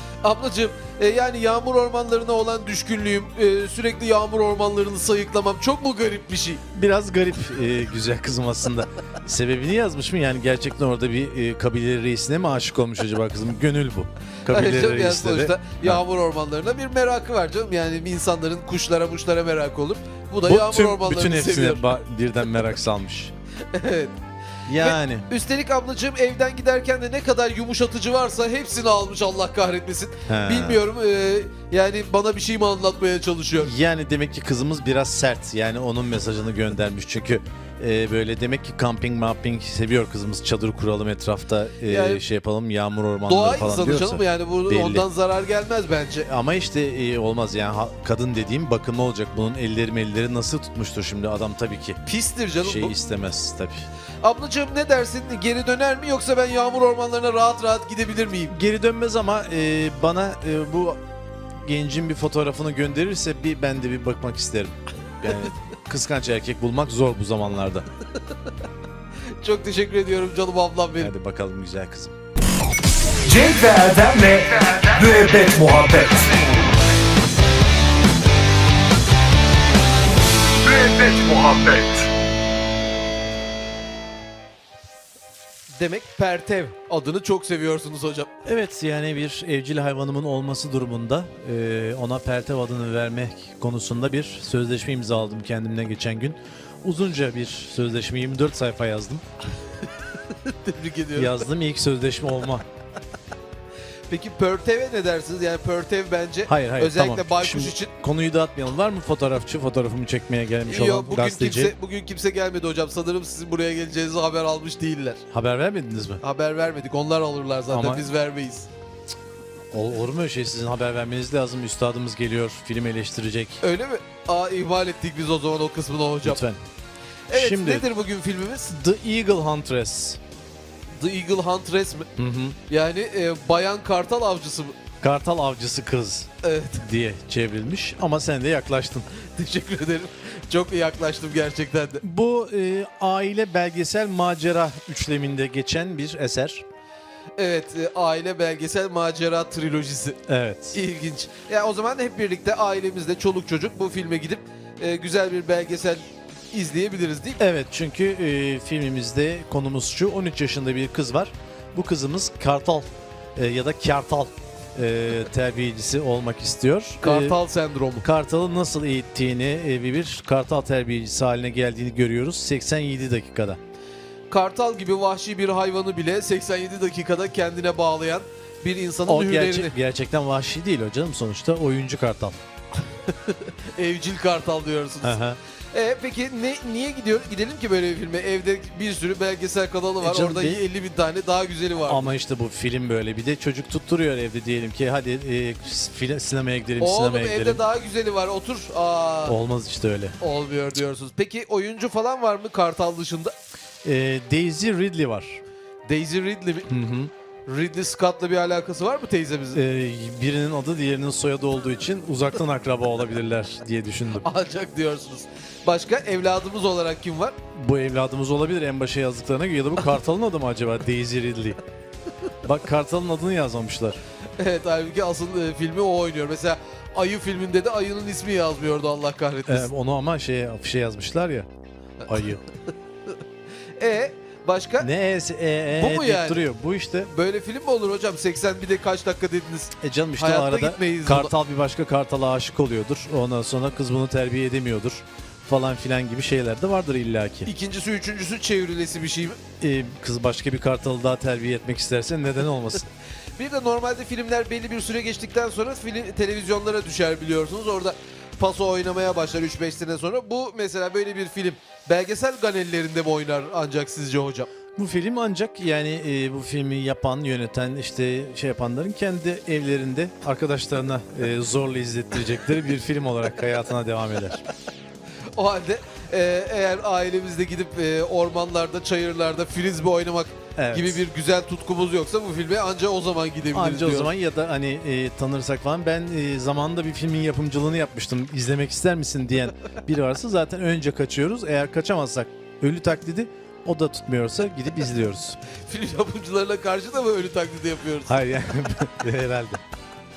Ablacığım e, yani yağmur ormanlarına olan düşkünlüğüm, e, sürekli yağmur ormanlarını sayıklamam çok mu garip bir şey? Biraz garip e, güzel kızım aslında. Sebebini yazmış mı yani gerçekten orada bir e, kabile reisine mi aşık olmuş acaba kızım? Gönül bu. Evet Kabile canım yani reisine de. sonuçta yağmur ormanlarına bir merakı var canım. Yani insanların kuşlara muşlara merak olur. Bu da Bu yağmur tüm- ormanlarını bütün hepsine seviyor. ba- birden merak salmış. evet. Yani Üstelik ablacığım evden giderken de ne kadar yumuşatıcı varsa hepsini almış Allah kahretmesin. He. Bilmiyorum e, yani bana bir şey mi anlatmaya çalışıyor. Yani demek ki kızımız biraz sert. Yani onun mesajını göndermiş. Çünkü e, böyle demek ki camping mapping seviyor kızımız. Çadır kuralım etrafta e, Yani şey yapalım yağmur ormanları Doğa falan insanı diyorsa. canım yani bu, belli. ondan zarar gelmez bence. Ama işte e, olmaz yani ha- kadın dediğim bakımlı olacak. Bunun elleri elleri nasıl tutmuştur şimdi adam tabii ki. Pistir canım Şey bu. istemez tabii. Ablacığım ne dersin geri döner mi yoksa ben yağmur ormanlarına rahat rahat gidebilir miyim? Geri dönmez ama e, bana e, bu gencin bir fotoğrafını gönderirse bir ben de bir bakmak isterim. Yani kıskanç erkek bulmak zor bu zamanlarda. Çok teşekkür ediyorum canım ablam benim. Hadi bakalım güzel kızım. Cenk ve Erdem'le Müebbet Muhabbet Müebbet Muhabbet Demek Pertev adını çok seviyorsunuz hocam. Evet yani bir evcil hayvanımın olması durumunda e, ona Pertev adını vermek konusunda bir sözleşme imzaladım kendimle geçen gün. Uzunca bir sözleşme 24 sayfa yazdım. Tebrik ediyorum. Yazdım ilk sözleşme olma. Peki Pertev'e ne dersiniz? Yani Pertev bence Hayır hayır özellikle tamam. baykuş Şimdi için Konuyu dağıtmayalım. Var mı fotoğrafçı fotoğrafımı çekmeye gelmiş Yok, olan bugün gazeteci? kimse bugün kimse gelmedi hocam. Sanırım sizin buraya geleceğinizi haber almış değiller. Haber vermediniz mi? Haber vermedik. Onlar alırlar zaten. Ama- Biz vermeyiz. Ol- olur mu öyle şey sizin haber vermeniz lazım. Üstadımız geliyor film eleştirecek. Öyle mi? Aa ihmal ettik biz o zaman o kısmını hocam. Lütfen. Evet, Şimdi nedir bugün filmimiz? The Eagle Huntress. The Eagle Hunt resmi. Hı hı. Yani e, bayan kartal avcısı mı? Kartal avcısı kız Evet, diye çevrilmiş ama sen de yaklaştın. teşekkür ederim. Çok yaklaştım gerçekten de. Bu e, aile belgesel macera üçleminde geçen bir eser. Evet, e, aile belgesel macera trilojisi. Evet. İlginç. Ya o zaman hep birlikte ailemizle çoluk çocuk bu filme gidip e, güzel bir belgesel izleyebiliriz değil mi? Evet çünkü e, filmimizde konumuz şu 13 yaşında bir kız var. Bu kızımız kartal e, ya da kartal e, terbiyecisi olmak istiyor. E, Kartal sendromu. Kartal'ı nasıl eğittiğini e, ve bir kartal terbiyecisi haline geldiğini görüyoruz 87 dakikada. Kartal gibi vahşi bir hayvanı bile 87 dakikada kendine bağlayan bir insanın O hüylerini. gerçek, gerçekten vahşi değil o canım sonuçta oyuncu kartal. Evcil kartal diyorsunuz. Aha. E, peki ne, niye gidiyor? Gidelim ki böyle bir filme. Evde bir sürü belgesel kanalı var. E canım Orada değil. 50 bin tane daha güzeli var. Ama işte bu film böyle bir de çocuk tutturuyor evde diyelim ki hadi e, fil- sinemaya gidelim Oğlum sinemaya gidelim. evde daha güzeli var. Otur. Aa, Olmaz işte öyle. olmuyor diyorsunuz. Peki oyuncu falan var mı Kartal dışında? E, Daisy Ridley var. Daisy Ridley mi? Hı hı. Ridley Scott'la bir alakası var mı teyzemizin? Ee, birinin adı diğerinin soyadı olduğu için uzaktan akraba olabilirler diye düşündüm. Ancak diyorsunuz. Başka evladımız olarak kim var? Bu evladımız olabilir en başa yazdıklarına göre ya da bu Kartal'ın adı mı acaba Daisy Ridley? Bak Kartal'ın adını yazmamışlar. Evet halbuki asıl e, filmi o oynuyor. Mesela Ayı filminde de ayının ismi yazmıyordu Allah Ee, kahretmesin. onu ama şey afişe yazmışlar ya. Ayı. E başka? ne e'si e, e, Bu e mu deyip yani? duruyor. Bu işte. Böyle film mi olur hocam? 81 de kaç dakika dediniz? E canım işte Hayatta o arada gitmeyiz Kartal bir başka Kartal'a aşık oluyordur. Ondan sonra kız bunu terbiye edemiyordur falan filan gibi şeyler de vardır illaki. İkincisi, üçüncüsü çevrilesi bir şey mi? Ee, kız başka bir Kartal'ı daha terbiye etmek isterse neden olmasın? Bir de normalde filmler belli bir süre geçtikten sonra film televizyonlara düşer biliyorsunuz. Orada paso oynamaya başlar 3-5 sene sonra. Bu mesela böyle bir film. Belgesel ganellerinde mi oynar ancak sizce hocam? Bu film ancak yani e, bu filmi yapan, yöneten, işte şey yapanların kendi evlerinde arkadaşlarına e, zorla izlettirecekleri bir film olarak hayatına devam eder. O halde e, eğer ailemizde gidip e, ormanlarda, çayırlarda frisbee oynamak Evet. gibi bir güzel tutkumuz yoksa bu filme anca o zaman gidebiliriz Anca o diyorum. zaman ya da hani e, tanırsak falan ben e, zamanında bir filmin yapımcılığını yapmıştım. İzlemek ister misin diyen biri varsa zaten önce kaçıyoruz. Eğer kaçamazsak ölü taklidi o da tutmuyorsa gidip izliyoruz. Film yapımcılarına karşı da mı ölü taklidi yapıyoruz? Hayır yani herhalde.